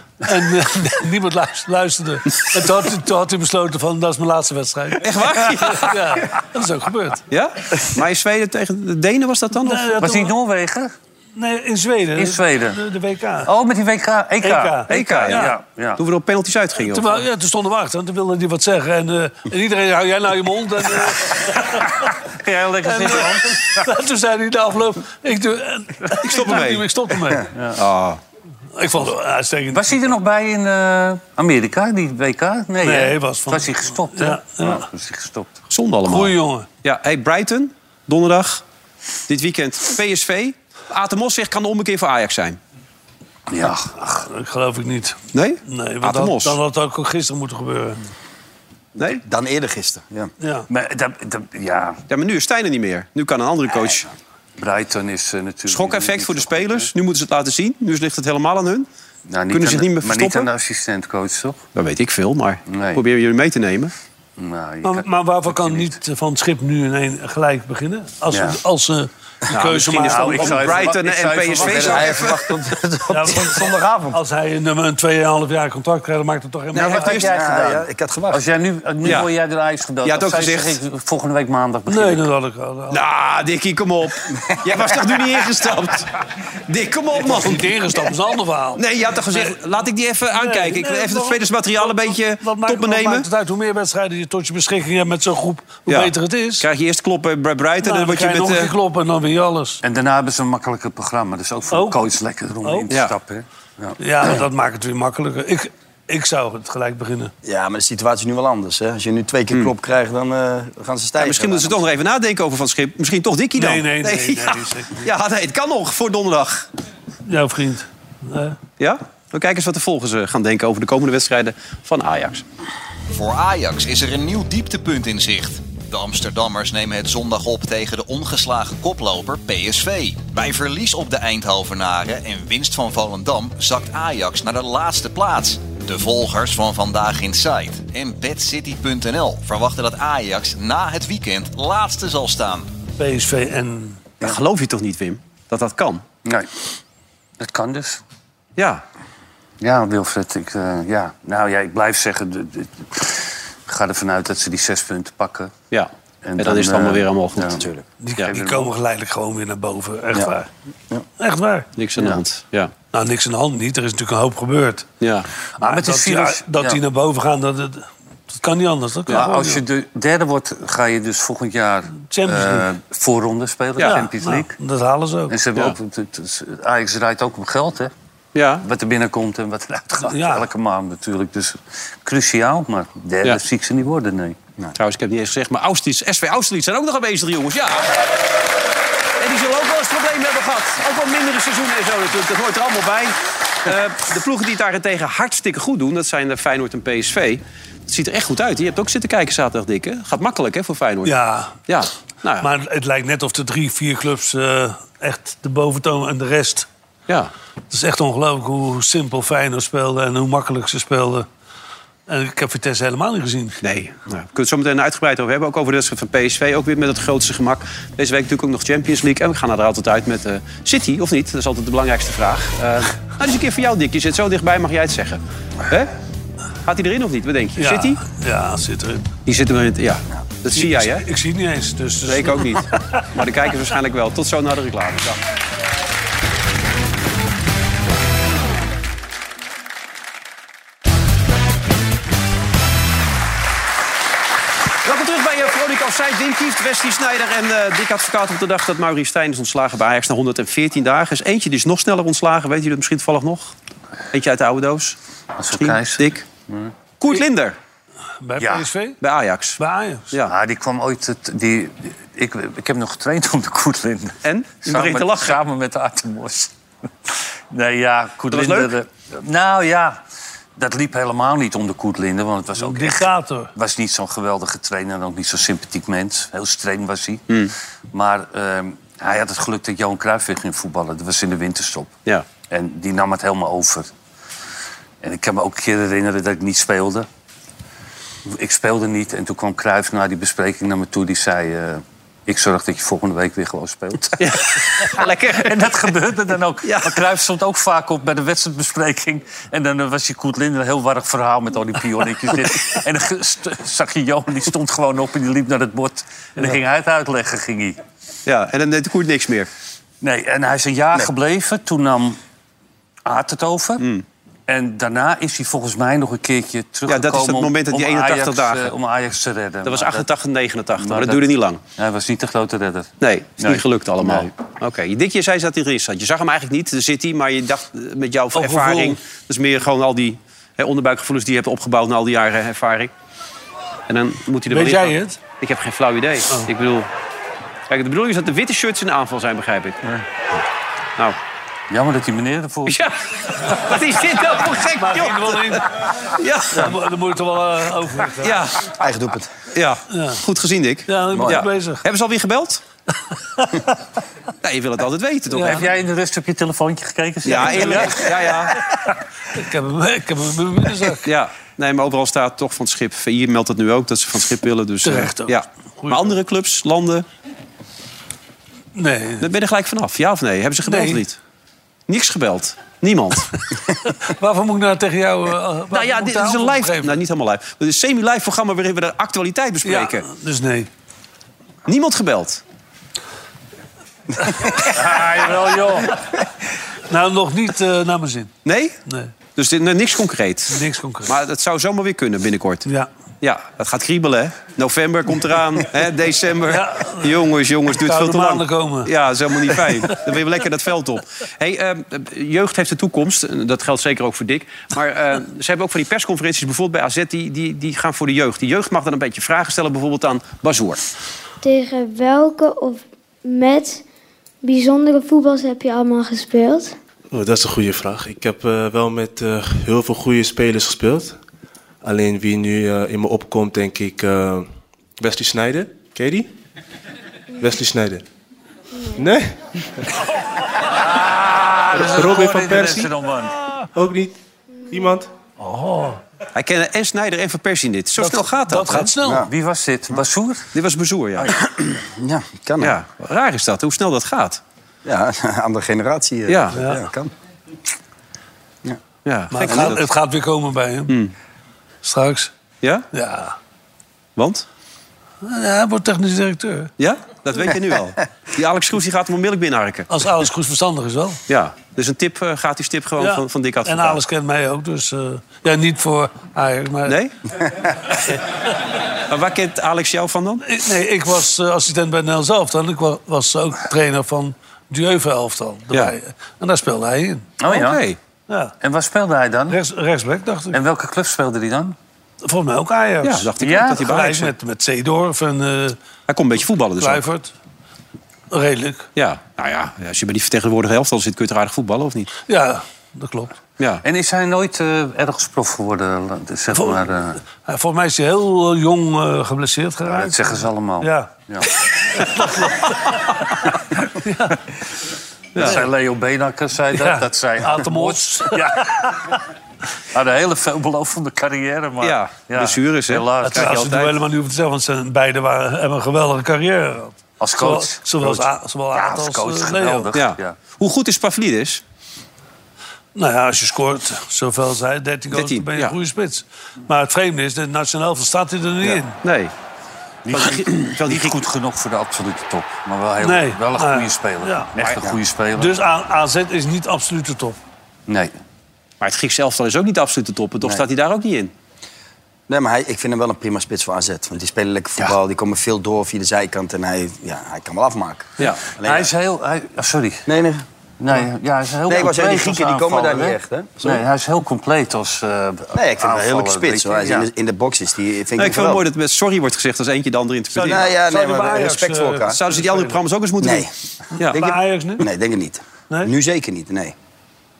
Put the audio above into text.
En eh, niemand luis- luisterde. En toen had, toen had hij besloten van, dat is mijn laatste wedstrijd. Echt waar? Ja, dat is ook gebeurd. Ja? Maar in Zweden tegen de Denen was dat dan? Of? Nee, dat Was toen- hij in Noorwegen? Nee, in Zweden. In Zweden. De, de WK. Oh, met die WK. EK. EK, EK, ja. ja. Toen we er op penalties uitgingen. Toen, of- wa- ja, toen stonden we achter en toen wilde hij wat zeggen. En, eh, en iedereen, hou jij nou je mond. En, eh, ja, lekker en, eh, en toen zei hij de afloop, ik, doe, en- ik stop maak ermee. niet meer, Ik stop ermee. Ah. Ik vond het uitstekend. Was hij er nog bij in eh, Amerika, die WK? Nee, Nee, hè? hij was van- Was hij gestopt, hè? Oh, Ja, ja. was hij gestopt. Zonde allemaal. Goeie jongen. Ja, hey, Brighton, donderdag. Dit weekend PSV. Atemos zegt, kan de ommekeer voor Ajax zijn. Ja. Ach, dat geloof ik niet. Nee? Nee, want Atemos. dat, dan had het ook gisteren moeten gebeuren. Nee? Dan eerder gisteren, ja. Ja. Maar, dat, dat, ja. ja, maar nu is Stijn er niet meer. Nu kan een andere coach. Brighton is eh, natuurlijk... Schok-effect voor de spelers. Nu moeten ze het laten zien. Nu ligt het helemaal aan hun. Nou, niet Kunnen ze het niet aan de- meer Maar niet verstoppen? aan de assistentcoach, toch? Dat weet ik veel, maar Nee. proberen jullie mee te nemen. Nou, je Maar, maar waarvoor kan niet eh, van het schip nu in één gelijk beginnen? Als ze Ja. als ze de Nou, keuze misschien is maken dat- om ik zou even- Brighton ik zou en even PSV wachten. zou Hij even- verwacht Ja, want zondagavond. Als hij een, een 2,5 jaar contract krijgt, dan maakt het toch helemaal Nou, Nee, niet wat uit. had jij gedaan? ik had gewacht. Als jij nu, nu Ja. word jij de ijs gedood. Je had Of ook zij gezegd- zegt, ik- volgende week maandag begin Nee, ik. dat had ik al. Nou, Dikkie, kom op. Jij was toch nu niet ingestapt? Dik, kom op, man. Ik was niet ingestapt, dat is een ander verhaal. Nee, je had toch gezegd, laat ik die even aankijken. Ik wil even het spelersmateriaal een beetje wat maakt- top Wat maakt benemen. het uit? Hoe meer wedstrijden je tot je beschikking hebt met zo'n groep, hoe Ja. beter het is. Krijg je eerst kloppen bij Brighton Nou, en dan word je krijg met... nog een eh, keer kloppen en dan weer alles. En daarna hebben ze een makkelijker programma. Dus ook voor Oh. de coach lekker om Oh. in te Ja. stappen. hè. Ja. Ja, maar dat maakt het weer makkelijker. Ik, ik zou het gelijk beginnen. Ja, maar de situatie is nu wel anders. Hè? Als je nu twee keer klop krijgt, dan eh, gaan ze stijgen. Hmm. Ja, misschien moeten ze toch nog even nadenken over Van Schip. Misschien toch Dikkie dan. Nee, nee, nee, nee, ja. zeker niet. Ja, nee, het kan nog voor donderdag. Jouw vriend. Nee. Ja? We kijken eens wat de volgers eh, gaan denken over de komende wedstrijden van Ajax. Voor Ajax is er een nieuw dieptepunt in zicht. De Amsterdammers nemen het zondag op tegen de ongeslagen koploper PSV. Bij verlies op de Eindhovenaren en winst van Volendam zakt Ajax naar de laatste plaats. De volgers van Vandaag Insight en BadCity.nl verwachten dat Ajax na het weekend laatste zal staan. PSV en... Dat geloof je toch niet, Wim? Dat dat kan? Nee. Dat kan dus. Ja. Ja, Wilfred. Ik, eh, ja. Nou ja, ik blijf zeggen... de- de- ik ga ervan uit dat ze die zes punten pakken. Ja. En, dan, is het allemaal weer allemaal goed natuurlijk. Die, Ja. die komen geleidelijk gewoon weer naar boven. Echt Ja. waar. Echt waar. Niks aan de hand. Ja. Nou, niks aan de hand niet. Er is natuurlijk een hoop gebeurd. Ja. Maar met dat, die die- virus- dat ja. die naar boven gaan, dat, dat, dat kan niet anders. Dat kan Ja, gewoon als je niet. de derde wordt, ga je dus volgend jaar Champions eh, League. voorronde spelen. Ja, Champions nou, League. dat halen ze ook. En ze hebben Ja. ook, het- het- Ajax draait ook om geld, hè? Ja. Wat er binnenkomt en wat eruit gaat. Elke maand natuurlijk. Dus cruciaal, maar derde Ja. zie ik ze niet worden, nee. Nou, Trouwens, ik heb het niet eens gezegd, maar Austrits, SV Austerlitz zijn ook nog aanwezig, jongens. Ja. En die zullen ook wel eens problemen hebben gehad. Ook wel mindere seizoenen en zo natuurlijk. Dat hoort er allemaal bij. Eh, de ploegen die het daarentegen hartstikke goed doen, dat zijn de Feyenoord en PSV. Dat ziet er echt goed uit. Je hebt ook zitten kijken zaterdag, Dikke. Gaat makkelijk, hè, voor Feyenoord? Ja. Ja. Nou ja. Maar het lijkt net of de drie, vier clubs eh, echt de boventoon en de rest. Ja. Het is echt ongelooflijk hoe simpel Feyenoord speelde en hoe makkelijk ze speelden. En ik heb Vitesse helemaal niet gezien. Nee. Nou, we kunnen het zo meteen uitgebreid over hebben. Ook over de wedstrijd van PSV. Ook weer met het grootste gemak. Deze week natuurlijk ook nog Champions League. En we gaan er altijd uit met eh, City, of niet? Dat is altijd de belangrijkste vraag. Eh nou, die is een keer voor jou, Dick. Je zit zo dichtbij, mag jij het zeggen. Hè? Gaat hij erin of niet? Wat denk je? Ja, City? Ja, zit erin. Die zit erin. Ja. Dat zie jij, hè? Ik zie het niet eens. Dus, dus... Nee, ik ook niet. Maar de kijkers waarschijnlijk wel. Tot zo naar de reclame. Dag. Welkom terug bij eh, Veronica Offside. Wim Kieft, Wesley Snijder en eh Dick Advocaat op de dag dat Maurice Stijn is ontslagen bij Ajax na 114 dagen. Is eentje die is nog sneller ontslagen. Weet jullie dat misschien toevallig nog? Eentje uit de oude doos. Misschien, Dick. Koert Linder. Bij PSV? Bij Ajax. Bij Ajax. Ja. Ah, die kwam ooit... Het, die, ik, ik heb nog getraind om de Koetlinde. En? Je samen, begint te lachen. Samen met de Artemos. nee, ja, Dat was Koetlinde... Nou ja, dat liep helemaal niet om de Koetlinde. Want het was ook echt- Dictator. was niet zo'n geweldige trainer en ook niet zo'n sympathiek mens. Heel streng was hij. Maar ehm, hij had het geluk dat Johan Cruijff weer ging voetballen. Dat was in de winterstop. Ja. En die nam het helemaal over. En ik kan me ook een keer herinneren dat ik niet speelde. Ik speelde niet en toen kwam Cruijff na die bespreking naar me toe. Die zei, eh, ik zorg dat je volgende week weer gewoon speelt. Lekker. En dat gebeurde dan ook. Maar Cruijff stond ook vaak op bij de wedstrijdbespreking. En dan eh, was die Koet Linder een heel warrig verhaal met al die pionnetjes. dit. en dan ge- st- zag je Johan, die stond gewoon op en die liep naar het bord. En dan ging hij het uitleggen, ging hij. Ja, en dan deed Koert niks meer. Nee, en hij is een jaar gebleven. Toen nam Aad het over. En daarna is hij volgens mij nog een keertje teruggekomen... Hmm. dat is het om- moment dat om die 81 Ajax, dagen- eh, om Ajax te redden. Dat was Maar 88, 89, maar maar dat dat- duurde niet lang. Hij was niet de grote redder. Nee, het is Nee. niet gelukt allemaal. Nee. Oké, Dick, je zei dat hij erin zat. Je zag hem eigenlijk niet, daar zit hij. Maar je dacht eh, met jouw ervaring... dus meer gewoon al die hè, onderbuikgevoelens die je hebt opgebouwd... na al die jaren ervaring. En dan moet hij er Weet wel in jij gaan. het? Ik heb geen flauw idee. Oh. Ik bedoel... Kijk, de bedoeling is dat de witte shirts in de aanval zijn, begrijp ik. Nou, Jammer dat die meneer ervoor... Ja, wat is dit nou voor gek, Maar joh? ging wel in. Ja. Dan mo- dan moet je toch wel eh, over. moeten. Ja. Eigen doelpunt. Ja. goed gezien, Dick. Ja, ik ben goed bezig. Hebben ze alweer gebeld? nee, je wil het altijd weten, toch? Ja. Heb jij in de rust op je telefoontje gekeken? Ja, eerlijk. Ja, ja. Ik heb hem, ik heb hem in mijn binnenzak. ja. Nee, maar overal staat toch van het schip. VI meldt het nu ook, dat ze van het schip willen. Dus, eh, Terecht ook. Ja. Maar andere clubs, landen, Nee. daar ben je er gelijk vanaf. Ja of nee? Hebben ze gebeld Nee. of niet? Niks gebeld. Niemand. Waarvoor moet ik nou tegen jou... eh, waarvoor nou ja, moet dit ik daar is een antwoord op live... geven? Nou, niet helemaal live. Het is een semi-live programma waarin we de actualiteit bespreken. dus nee. Niemand gebeld. Ah, jawel, joh. nou, nog niet eh, naar mijn zin. Nee? Nee. Dus dit, nee, niks concreet. Niks concreet. Maar het zou zomaar weer kunnen binnenkort. Ja. Ja, het gaat kriebelen, hè? November komt eraan, hè? december. Ja. Jongens, jongens, duurt Koude veel te lang. maanden komen. Ja, dat is helemaal niet fijn. Dan ben je wel lekker dat veld op. Hey, ehm, jeugd heeft de toekomst. En Dat geldt zeker ook voor Dick. Maar ehm, ze hebben ook van die persconferenties bijvoorbeeld bij AZ... Die, die, die gaan voor de jeugd. Die jeugd mag dan een beetje vragen stellen bijvoorbeeld aan Bazoer. Tegen welke of met bijzondere voetbals heb je allemaal gespeeld? Oh, dat is een goede vraag. Ik heb eh, wel met eh, heel veel goede spelers gespeeld. Alleen wie nu eh, in me opkomt, denk ik eh, Wesley Sneijder. Ken je die? Wesley Sneijder. Nee? Robin van Persie? Ook niet. Iemand? Oh. Hij kende en Snijder en Van Persie in dit. Zo snel gaat dat. dat gaat snel. Ja. Wie was dit? Bazoer? Dit was Bazoer, ja. Ja, nou. kan Ja, raar is dat, hoe snel dat gaat. Ja, andere generatie. eh, Ja. ja kan. Ja, Maar nou, eh, gek het is gaat, dat. het gaat weer komen bij hem. Hmm. Straks. Ja? Ja. Want? Ja, hij wordt technisch directeur. Ja? Dat weet je nu al. Die Alex Kroes die gaat hem onmiddellijk binnenharken. Als Alex Kroes verstandig is wel. Ja, dus een tip, eh, gratis tip gewoon Ja. van, van Dick En Advocaat. Alex kent mij ook, dus... eh, ja, niet voor Ajax, maar... Nee? Maar waar kent Alex jou van dan? Ik- Nee, ik was eh, assistent bij Nel zelf. En ik wa- was ook trainer van Dueuven elftal. erbij. En daar speelde hij in. Oh ja? Oké. Ja. En waar speelde hij dan? Rechts, rechtsback, dacht ik. En welke club speelde hij dan? Volgens mij ook Ajax. Ja, dacht ik ook dat hij bij Ajax gelijk met, met Seedorf en... eh Hij kon een beetje voetballen dus ook. Kluivert. Redelijk. Ja, nou ja, als je bij die vertegenwoordigde helft al zit... kun je toch aardig voetballen, of niet? Ja, dat klopt. Ja. En is hij nooit eh, ergens prof geworden? la- Zeg Vol- maar, eh, Hij- Volgens mij is hij heel eh, jong eh, geblesseerd geraakt. dat zeggen ze allemaal. Ja. Ja. Dat zei Leo Benakker, zei dat. Ja. Dat zei Aad de Mots. Ja. Had een hele veelbelovende carrière, maar... Ja, blessures, hè? Helaas, Dat ze krijg je helemaal altijd. niet hoeven te zeggen, want ze beiden waren, hebben een geweldige carrière gehad. Als coach. Zowel, zowel, als Coach. A- zowel Ja, Aad als als, coach, eh, Leo. geweldig. Ja. Hoe goed is Pavlidis? Nou ja, als je scoort, zoveel als hij, 13 goals, 13, dan ben je ja. een goede spits. Maar het vreemde is, de nationaal staat hij er niet in. Nee. Niet, niet, goed genoeg voor de absolute top. Maar wel, heel, Nee, wel een maar- goede speler. ja. Echt een Maar- goede speler. Dus A- AZ is niet absoluut de top. Nee. Maar het Griekse elftal is ook niet de absolute top. En toch Nee. staat hij daar ook niet in. Nee, maar hij, ik vind hem wel een prima spits voor AZ. Want die spelen lekker voetbal, die komen veel door via de zijkant en hij, ja, hij kan wel afmaken. Ja. Alleen- hij is heel... Hij, ah, sorry. Nee, nee. Nee, ja, hij is heel Nee, ik wou zeggen, die compleet als Grieken, die komen daar aanvaller, niet echt, hè? Sorry. Nee, hij is heel compleet als eh Nee, ik vind hem een heerlijke aanvaller, spits. weet je. Hoor. Hij is Ja. in, de, in de box is die, vind Nee, ik ik vind het wel. mooi dat met sorry wordt gezegd als eentje de ander interpreteert. Nou ja, nee, maar respect voor elkaar. Zouden ze die andere programma's ook eens eh, moeten nee. doen? Ja. Denk je- Ajax nu? Nee, denk ik niet. Nu zeker niet, nee.